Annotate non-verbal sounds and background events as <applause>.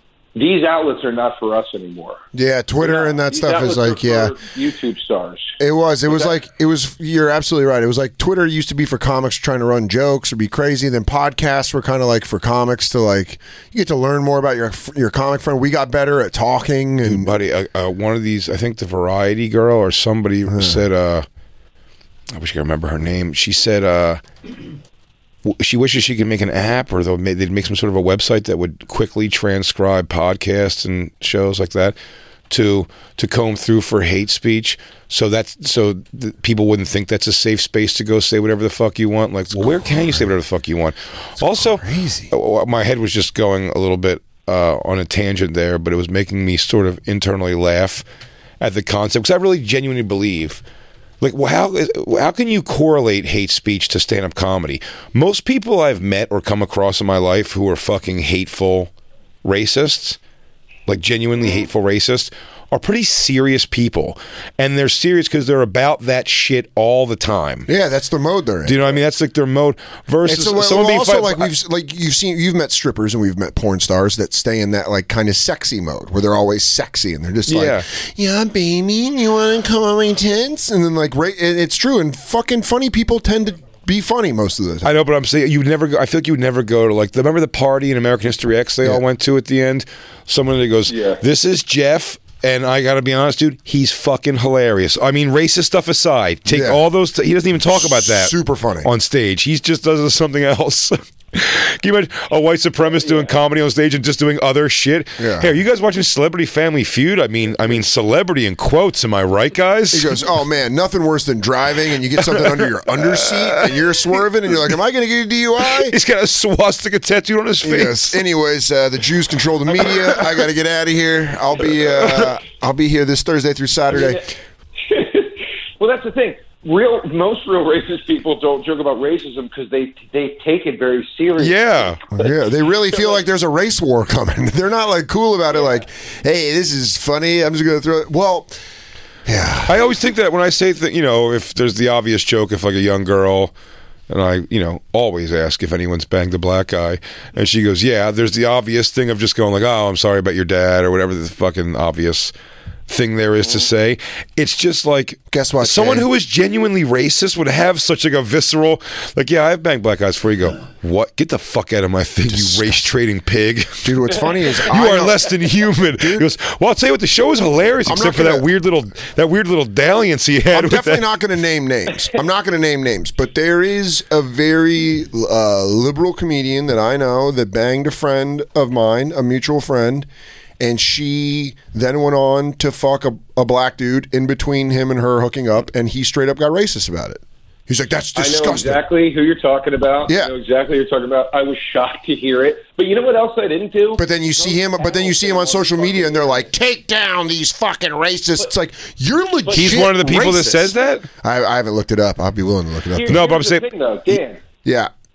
these outlets are not for us anymore. Yeah, Twitter and that These stuff is outlets are like, yeah, for YouTube stars. it was. It was like it was. You're absolutely right. It was like Twitter used to be for comics trying to run jokes or be crazy. Then podcasts were kind of like for comics to like you get to learn more about your your comic friend. We got better at talking and buddy. Uh, uh, one of these, I think the Variety girl or somebody said, uh, I wish I could remember her name. She said uh, w- she wishes she could make an app or they'll ma- they'd make some sort of a website that would quickly transcribe podcasts and shows like that to to comb through for hate speech. So that's so th- people wouldn't think that's a safe space to go say whatever the fuck you want. Like, well, where can you say whatever the fuck you want? also, crazy. Oh, my head was just going a little bit uh, on a tangent there, but it was making me sort of internally laugh at the concept because I really genuinely believe, like, well, how is- how can you correlate hate speech to stand up comedy? Most people I've met or come across in my life who are fucking hateful racists, like genuinely Mm-hmm. hateful racists, are pretty serious people, and they're serious because they're about that shit all the time. yeah, that's the mode they're in. Do you know what I mean? That's like their mode. Versus It's a, well, someone being also fight- like we've like you've seen you've met strippers and we've met porn stars that stay in that like kind of sexy mode where they're always sexy and they're just Yeah. like yeah baby you want to come on my tits and then like right and it's true and fucking funny people tend to be funny most of the time. I know, but I'm saying you would never. Go, I feel like you would never go to like. The, remember the party in American History X they all went to at the end. Someone that goes, Yeah. "This is Jeff." And I got to be honest, dude, he's fucking hilarious. I mean, racist stuff aside, take Yeah. all those. he doesn't even talk about that. Super funny. on stage. He just does something else. <laughs> Can you imagine a white supremacist doing comedy on stage and just doing other shit? Yeah. Hey, are you guys watching Celebrity Family Feud? I mean, I mean, celebrity in quotes. Am I right, guys? He goes, "Oh man, nothing worse than driving and you get something under your underseat and you're swerving and you're like, am I going to get a DUI?" <laughs> <laughs> He's got a swastika tattooed on his face. Yes. Anyways, uh, the Jews control the media. I got to get out of here. I'll be uh, I'll be here this Thursday through Saturday. well, that's the thing. Real, most real racist people don't joke about racism because they they take it very seriously. Yeah. Yeah, they really feel like there's a race war <laughs> coming. They're not like cool about it. Like, hey, this is funny. I'm just going to throw it. Well, yeah, I always think that when I say that, you know, if there's the obvious joke, if like a young girl, and I, you know, always ask if anyone's banged a black guy, and she goes, "Yeah." There's the obvious thing of just going like, "Oh, I'm sorry about your dad," or whatever the fucking obvious thing there is to say. It's just like, Guess what, Someone Jay? who is genuinely racist would have such like a visceral, like, "Yeah, I've banged black guys." Before you go, what? Get the fuck out of my thing, you race trading pig. dude. What's funny <laughs> is You I are know- less than <laughs> human. He goes, well, I'll tell you what, the show is hilarious, I'm not except for that gonna- weird little that weird little dalliance he had I'm with definitely that. not going to name names. I'm not going to name names, but there is a very uh, liberal comedian that I know that banged a friend of mine, a mutual friend, and she then went on to fuck a, a black dude in between him and her hooking up, and he straight up got racist about it. He's like, "That's I know disgusting." exactly who you're talking about. Yeah. I know exactly who you're talking about. I was shocked to hear it. But you know what else I didn't do? But then you see him, but then you see him on social media, and they're like, "Take down these fucking racists." It's like you're legit. He's one of the people that racist. says that. I, I haven't looked it up. I'll be willing to look it up. Here- No, but here's I'm the saying- thing, though, Dan. Yeah,